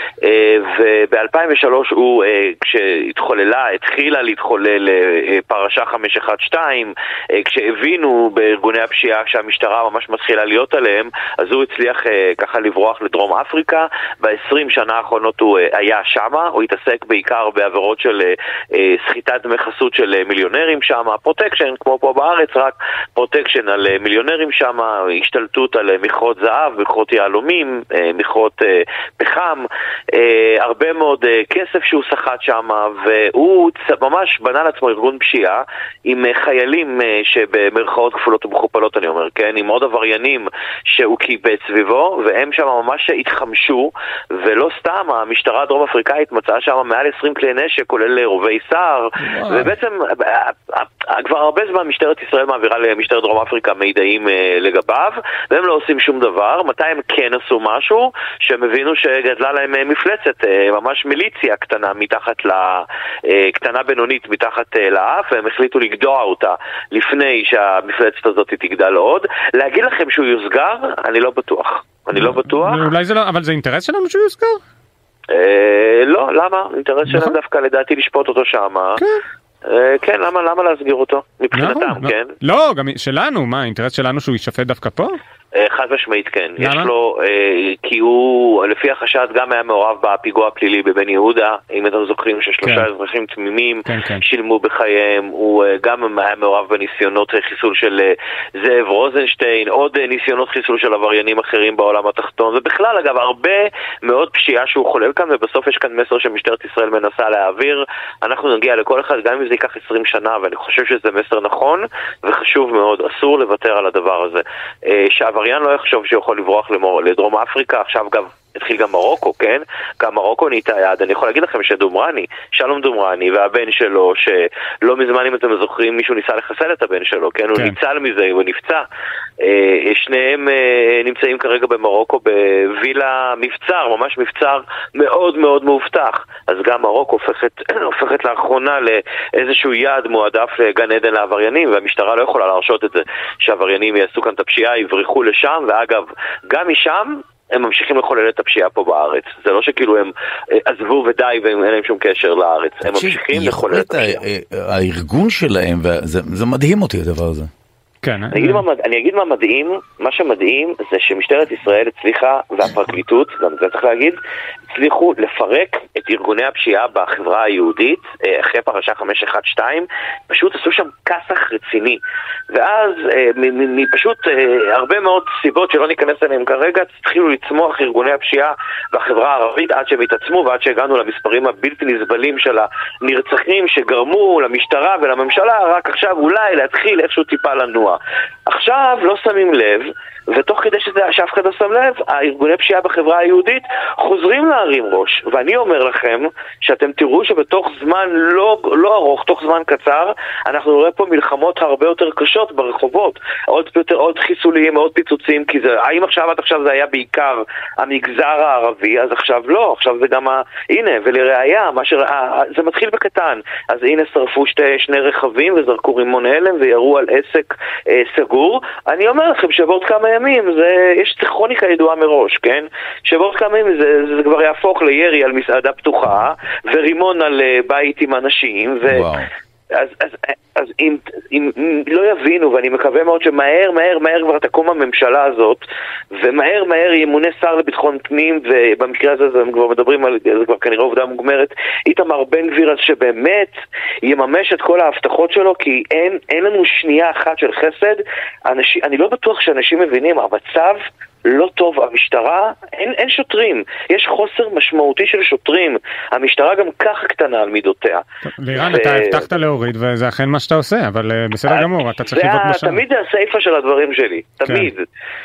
אה, וב-2003 הוא, אה, כשהתחוללה, התחילה להתחולל אה, פרשה 512, אה, כשהבינו בארגוני הפשיעה שהמשטרה ממש מתחילה להיות עליהם, אז הוא הצליח אה, ככה לברוח לדרום אפריקה. ב-20 שנה השנה האחרונות הוא אה, היה שמה, הוא התעסק בעיקר בעבירות של אה, אה, סחיטת דמי חסות של מיליונרים שמה, פרוטקשן, כמו פה בארץ, רק פרוטקשן על מיליונרים שמה, השתלטות על מכרות זהב, מכרות יהלומים, מכרות פחם, הרבה מאוד כסף שהוא סחט שמה, והוא ממש בנה לעצמו ארגון פשיעה עם חיילים שבמרכאות כפולות ומכופלות אני אומר, כן? עם עוד עבריינים שהוא קיבץ סביבו, והם שם ממש התחמשו, ולא סתם, המשטרה הדרום אפריקאית מצאה שם מעל 20 כלי נשק, כולל רובי סער. ובעצם אה, אה, כבר הרבה זמן משטרת ישראל מעבירה למשטרת דרום אפריקה מידעים אה, לגביו, והם לא עושים שום דבר. מתי הם כן עשו משהו? שהם הבינו שגדלה להם אה, מפלצת, אה, ממש מיליציה קטנה מתחת ל... אה, קטנה בינונית מתחת אה, לאף, והם החליטו לגדוע אותה לפני שהמפלצת הזאת תגדל עוד. להגיד לכם שהוא יוסגר? אני לא בטוח. אני לא בטוח. אולי זה לא, אבל זה אינטרס שלנו שהוא יוזכר? אה, לא, למה? האינטרס שלהם נכון. דווקא לדעתי לשפוט אותו שמה. כן. אה, כן, למה, למה להסגיר אותו? מבחינתם, נכון, כן. לא, גם שלנו, מה, האינטרס שלנו שהוא יישפט דווקא פה? אה, חד משמעית כן. למה? יש לו, אה, כי הוא, לפי החשד, גם היה מעורב בפיגוע הפלילי בבן יהודה, אם אתם זוכרים ששלושה כן. אזרחים תמימים כן, כן. שילמו בחייהם, הוא אה, גם היה מעורב בניסיונות חיסול של אה, זאב רוזנשטיין, עוד אה, ניסיונות חיסול של עבריינים אחרים בעולם התחתון, ובכלל, אגב, הרבה מאוד פשיעה שהוא חולל כאן, ובסוף יש כאן מסר שמשטרת ישראל מנסה להעביר. אנחנו נגיע לכל אחד, גם אם זה ייקח 20 שנה, ואני חושב שזה מסר נכון וחשוב מאוד, אסור לוותר על הדבר הזה. אה, שעבריין לא יחשוב שהוא יכול לברוח לדרום אפריקה, עכשיו גם... התחיל גם מרוקו, כן? גם מרוקו נהייתה יעד. אני יכול להגיד לכם שדומרני, שלום דומרני והבן שלו, שלא מזמן, אם אתם זוכרים, מישהו ניסה לחסל את הבן שלו, כן? הוא כן. ניצל מזה, הוא נפצע. אה, שניהם אה, נמצאים כרגע במרוקו בווילה מבצר, ממש מבצר מאוד מאוד מאובטח. אז גם מרוקו הופכת, הופכת לאחרונה לאיזשהו יעד מועדף לגן עדן לעבריינים, והמשטרה לא יכולה להרשות את זה שהעבריינים יעשו כאן את הפשיעה, יברחו לשם, ואגב, גם משם הם ממשיכים לחולל את הפשיעה פה בארץ. זה לא שכאילו הם אה, עזבו ודי ואין להם שום קשר לארץ. הם ממשיכים לחולל את הפשיעה. ה- הארגון שלהם, זה מדהים אותי הדבר הזה. כן. אני אגיד, מה, אני אגיד מה מדהים, מה שמדהים זה שמשטרת ישראל הצליחה, והפרקליטות, גם זה צריך להגיד, הצליחו לפרק את ארגוני הפשיעה בחברה היהודית, אה, אחרי פרשה 512, פשוט עשו שם כסח רציני. ואז אה, מפשוט אה, הרבה מאוד סיבות שלא ניכנס אליהן כרגע, התחילו לצמוח ארגוני הפשיעה בחברה הערבית עד שהם התעצמו ועד שהגענו למספרים הבלתי נסבלים של הנרצחים שגרמו למשטרה ולממשלה רק עכשיו אולי להתחיל איכשהו טיפה לנוע. עכשיו לא שמים לב, ותוך כדי שזה, שאף אחד לא שם לב, הארגוני פשיעה בחברה היהודית חוזרים להרים ראש. ואני אומר לכם שאתם תראו שבתוך זמן לא, לא ארוך, תוך זמן קצר, אנחנו נראה פה מלחמות הרבה יותר קשות ברחובות. עוד, יותר, עוד חיסולים, עוד פיצוצים, כי זה, האם עכשיו עד עכשיו זה היה בעיקר המגזר הערבי, אז עכשיו לא, עכשיו זה גם ה... הנה, ולראיה, שראה, זה מתחיל בקטן. אז הנה שרפו שתי, שני רכבים וזרקו רימון הלם וירו על עסק אה, סגור. אני אומר לכם שבעוד כמה ימים זה, יש כרוניקה ידועה מראש, כן? שבעוד כמה ימים זה, זה כבר יהפוך לירי על מסעדה פתוחה ורימון על אה, בית עם אנשים. ו... וואו. אז, אז, אז אם, אם, אם לא יבינו, ואני מקווה מאוד שמהר, מהר, מהר כבר תקום הממשלה הזאת, ומהר, מהר ימונה שר לביטחון פנים, ובמקרה הזה זה- הם כבר מדברים על, זה כבר כנראה עובדה מוגמרת, איתמר בן גביר, אז שבאמת יממש את כל ההבטחות שלו, כי אין, אין לנו שנייה אחת של חסד. אנשים, אני לא בטוח שאנשים מבינים, המצב לא טוב, המשטרה, אין, אין שוטרים, יש חוסר משמעותי של שוטרים, המשטרה גם ככה קטנה על מידותיה. לירן, ו- אתה הבטחת להוריד וזה אכן מה שאתה עושה, אבל אה, בסדר גמור, אתה צריך ה- בשער. תמיד זה הסיפה של הדברים שלי, תמיד.